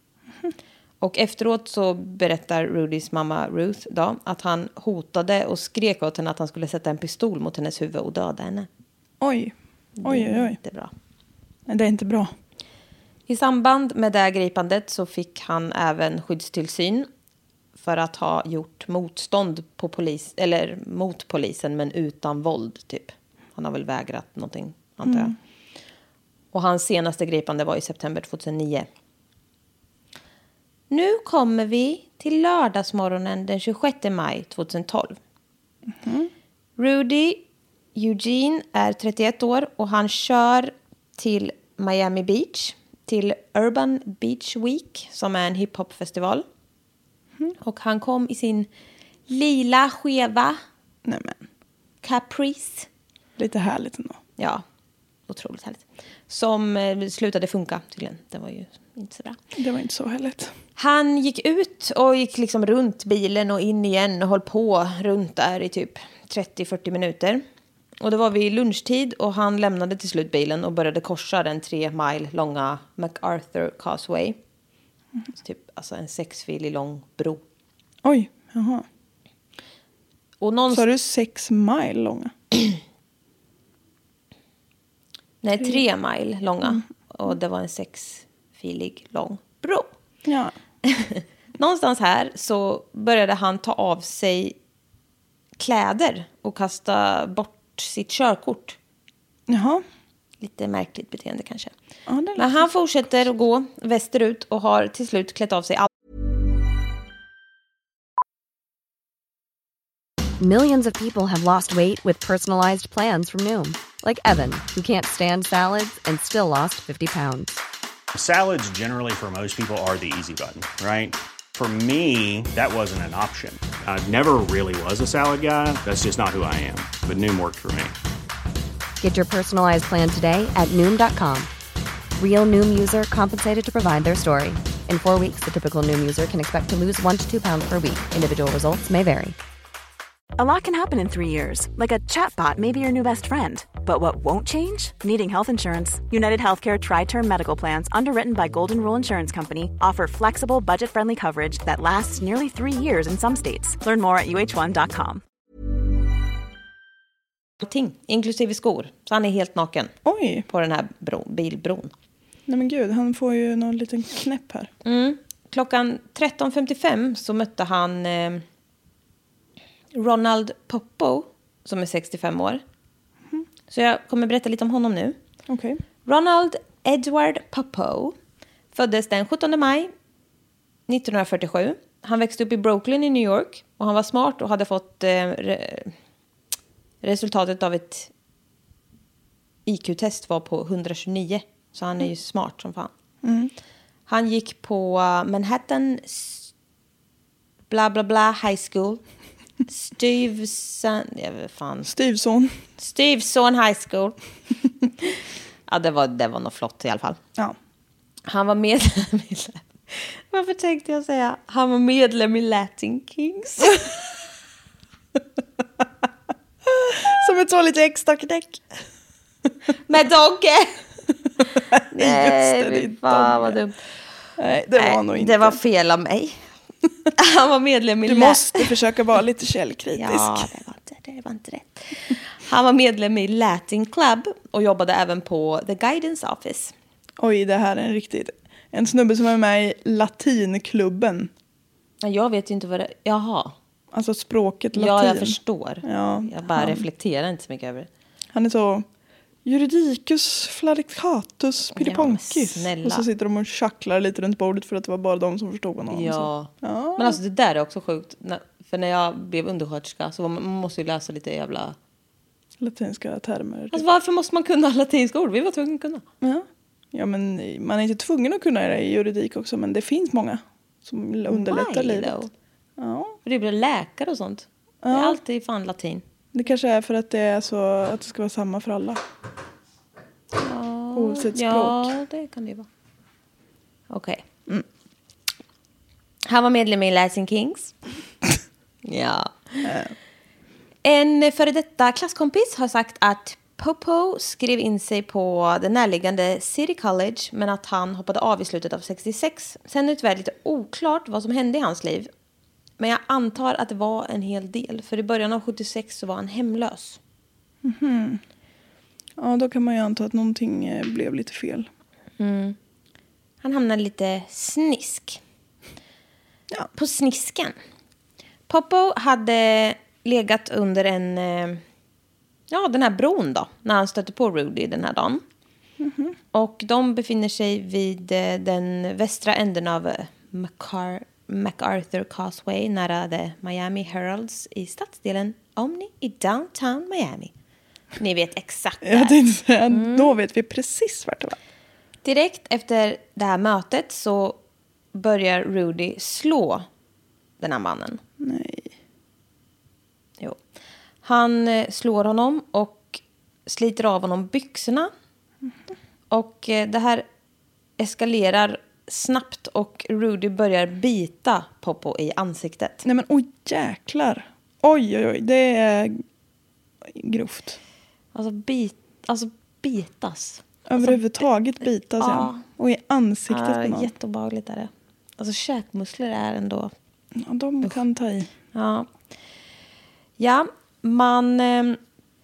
Och efteråt så berättar Rudys mamma Ruth då, att han hotade och skrek åt henne att han skulle sätta en pistol mot hennes huvud och döda henne. Oj. Oj, oj, oj. Det är bra. Nej, Det är inte bra. I samband med det här gripandet så fick han även skyddstillsyn för att ha gjort motstånd på polis, eller mot polisen men utan våld. typ. Han har väl vägrat någonting, antar jag. Och hans senaste gripande var i september 2009. Nu kommer vi till lördagsmorgonen den 26 maj 2012. Rudy Eugene är 31 år och han kör till Miami Beach till Urban Beach Week som är en hiphopfestival. Och han kom i sin lila skeva Nej men. Caprice. Lite härligt ändå. Ja, otroligt härligt. Som eh, slutade funka tydligen. Den var ju inte så bra. Det var inte så härligt. Han gick ut och gick liksom runt bilen och in igen och höll på runt där i typ 30-40 minuter. Och det var vid lunchtid och han lämnade till slut bilen och började korsa den tre mile långa MacArthur Causeway. Mm-hmm. Så Typ alltså en sexfilig lång bro. Oj, jaha. Och någon... Sa du sex mile långa? Nej, tre mile långa. Mm-hmm. Och det var en sexfilig lång bro. Ja. Någonstans här så började han ta av sig kläder och kasta bort sitt körkort. Jaha. Lite märkligt beteende kanske. Ja, det låter Men han fortsätter att gå västerut och har till slut klätt av sig allt. Millions of people have lost weight with personalized plans from Noom, like Evan, who can't stand salads and still lost 50 pounds. Salads, generally, for most people, are the easy button, right? For me, that wasn't an option. I never really was a salad guy. That's just not who I am. But Noom worked for me. Get your personalized plan today at Noom.com. Real Noom user compensated to provide their story. In four weeks, the typical Noom user can expect to lose one to two pounds per week. Individual results may vary. A lot can happen in three years, like a chatbot may be your new best friend. But what won't change? Needing health insurance. United Healthcare Tri Term Medical Plans, underwritten by Golden Rule Insurance Company, offer flexible, budget friendly coverage that lasts nearly three years in some states. Learn more at uh1.com. Allting, inklusive skor. Så han är helt naken Oj. på den här bro, bilbron. Nej men gud, han får ju någon liten knäpp här. Mm. Klockan 13.55 så mötte han eh, Ronald Poppo, som är 65 år. Så jag kommer berätta lite om honom nu. Okej. Ronald Edward Poppo föddes den 17 maj 1947. Han växte upp i Brooklyn i New York och han var smart och hade fått eh, re- resultatet av ett IQ-test var på 129. Så han är ju smart som fan. Han gick på eh, Manhattan s- bla bla bla high school. Stuyvesant... Jag vet fan. Styvson. Styvson High School. ja, det var, det var något flott i alla fall. Ja. Han var medlem i... Varför tänkte jag säga? Han var medlem i Latin Kings. Som ett så lite extra knäck. Med Dogge! Nej, just det, det är fy fan vad Dogge. dumt. Nej, det var Nej, nog inte. Det var fel av mig. Han var medlem i Du Lat- måste försöka vara lite källkritisk. Ja, det var inte, det var inte rätt. Han var medlem i Latin Club och jobbade även på The Guidance Office. Oj, det här är en riktigt En snubbe som är med i latinklubben. Nej, Jag vet ju inte vad det... Jaha. Alltså språket latin. Ja, jag förstår. Ja, jag bara han- reflekterar inte så mycket över det. Han är så... Juridicus flarikatus piriponkis. Ja, men snälla. och så sitter de och tjacklar lite runt bordet för att det var bara de som förstod honom. Ja. Så. ja. Men alltså det där är också sjukt. När- För när jag blev undersköterska så var man man måste ju läsa lite jävla... Latinska termer. typ. Alltså varför måste man kunna latinska ord? Vi var tvungna att kunna. Ja. ja, men man är inte tvungen att kunna det i juridik också, men det finns många som underlättar Why, livet. though? Ja. För det blir läkare och sånt. Det är alltid fan latin. Det kanske är för att det är så att det ska vara samma för alla. Oavsett språk. Ja, det kan det ju vara. Okej. Mm. Han var medlem i Latin Kings. ja. En före detta klasskompis har sagt att Popo skrev in sig på det närliggande City College men att han hoppade av i slutet av 66. Sen är det tyvärr lite oklart vad som hände i hans liv. Men jag antar att det var en hel del, för i början av 76 så var han hemlös. Ja, då kan man ju anta att någonting eh, blev lite fel. Han hamnade lite snisk. Ja. På snisken. Popo hade legat under en... eh, Ja, den här bron då. När han stötte på Rudy den här dagen. Och de befinner sig vid eh, den västra änden av eh, Macar- MacArthur Causeway nära The Miami Heralds i stadsdelen Omni i downtown Miami. Ni vet exakt där. Jag tänkte säga, Mm. då vet vi precis vart det var. Direkt efter det här mötet så börjar Rudy slå den här mannen. Nej. Jo. Han eh, slår honom och sliter av honom byxorna. Mhm. Och eh, det här eskalerar snabbt och Rudy börjar bita Popo i ansiktet. Nej men oj jäklar. Oj oj oj, det är grovt. Alltså, bit, alltså bitas. Överhuvudtaget bitas ja. han. Och i ansiktet på Ja, någon. Ah, jätteobehagligt är det. Alltså käkmuskler är ändå... Ja, de kan ta i. Ja. Ja, man... eh,